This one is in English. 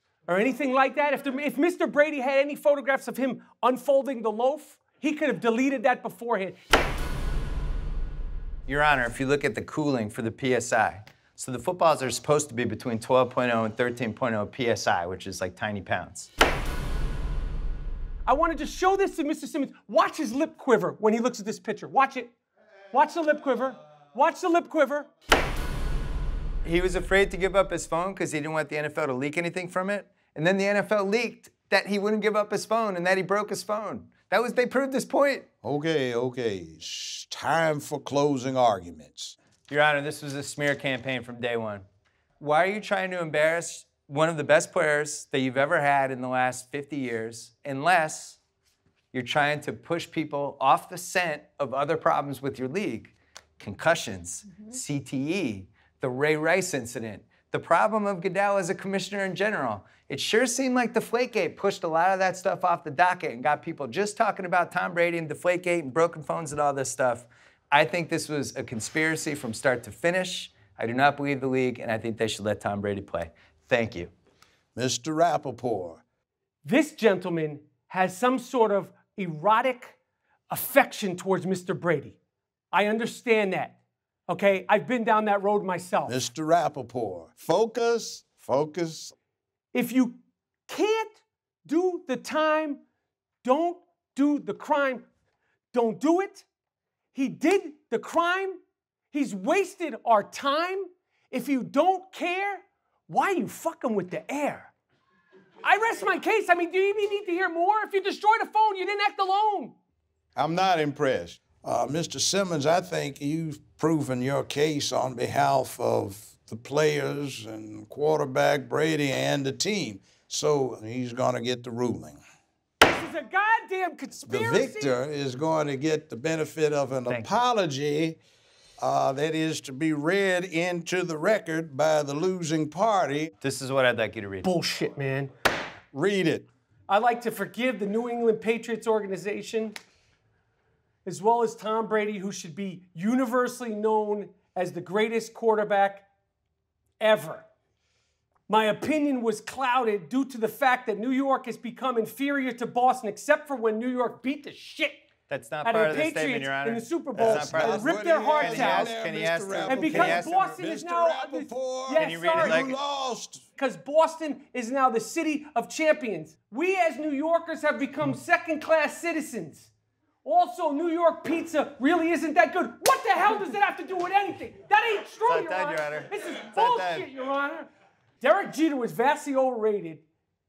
or anything like that, if, the, if Mr. Brady had any photographs of him unfolding the loaf, he could have deleted that beforehand. Your Honor, if you look at the cooling for the PSI, so the footballs are supposed to be between 12.0 and 13.0 PSI, which is like tiny pounds. I wanted to show this to Mr. Simmons. Watch his lip quiver when he looks at this picture. Watch it. Watch the lip quiver. Watch the lip quiver. He was afraid to give up his phone because he didn't want the NFL to leak anything from it. And then the NFL leaked that he wouldn't give up his phone and that he broke his phone. That was they proved this point. Okay, okay. It's time for closing arguments. Your Honor, this was a smear campaign from day one. why are you trying to embarrass one of the best players that you've ever had in the last 50 years unless you're trying to push people off the scent of other problems with your league? Concussions, mm-hmm. CTE, the Ray Rice incident, the problem of Goodell as a commissioner in general. It sure seemed like Deflategate pushed a lot of that stuff off the docket and got people just talking about Tom Brady and Deflategate and broken phones and all this stuff. I think this was a conspiracy from start to finish. I do not believe the league, and I think they should let Tom Brady play. Thank you. Mr. Rapaport. This gentleman has some sort of erotic affection towards Mr. Brady. I understand that. Okay, I've been down that road myself. Mr. Rapaport. Focus, focus. If you can't do the time, don't do the crime. Don't do it. He did the crime. He's wasted our time. If you don't care, why are you fucking with the air? I rest my case. I mean, do you even need to hear more? If you destroyed a phone, you didn't act alone. I'm not impressed. Uh, Mr. Simmons, I think you've proven your case on behalf of the players and quarterback Brady and the team. So he's going to get the ruling. This is a goddamn conspiracy. The victor is going to get the benefit of an Thank you. Apology uh, that is to be read into the record by the losing party. This is what I'd like you to read. Bullshit, man. Read it. I'd like to forgive the New England Patriots organization, as well as Tom Brady, who should be universally known as the greatest quarterback ever. My opinion was clouded due to the fact that New York has become inferior to Boston, except for when New York beat the shit That's not out part of of the the statement, Patriots Your Honor. in the Super That's Bowl not part of and the ripped their hearts Can you out. ask- can you ask them- And can you because ask them- Boston is Mr. now Rapaport, yes, Can you read sorry. like- you lost. because Boston is now the city of champions. We as New Yorkers have become hmm. second class citizens. Also, New York pizza really isn't that good. What the hell does that have to do with anything? That ain't true, not Your done, Honor. Your Honor. This is It's not bullshit, Your Honor. Derek Jeter was vastly overrated,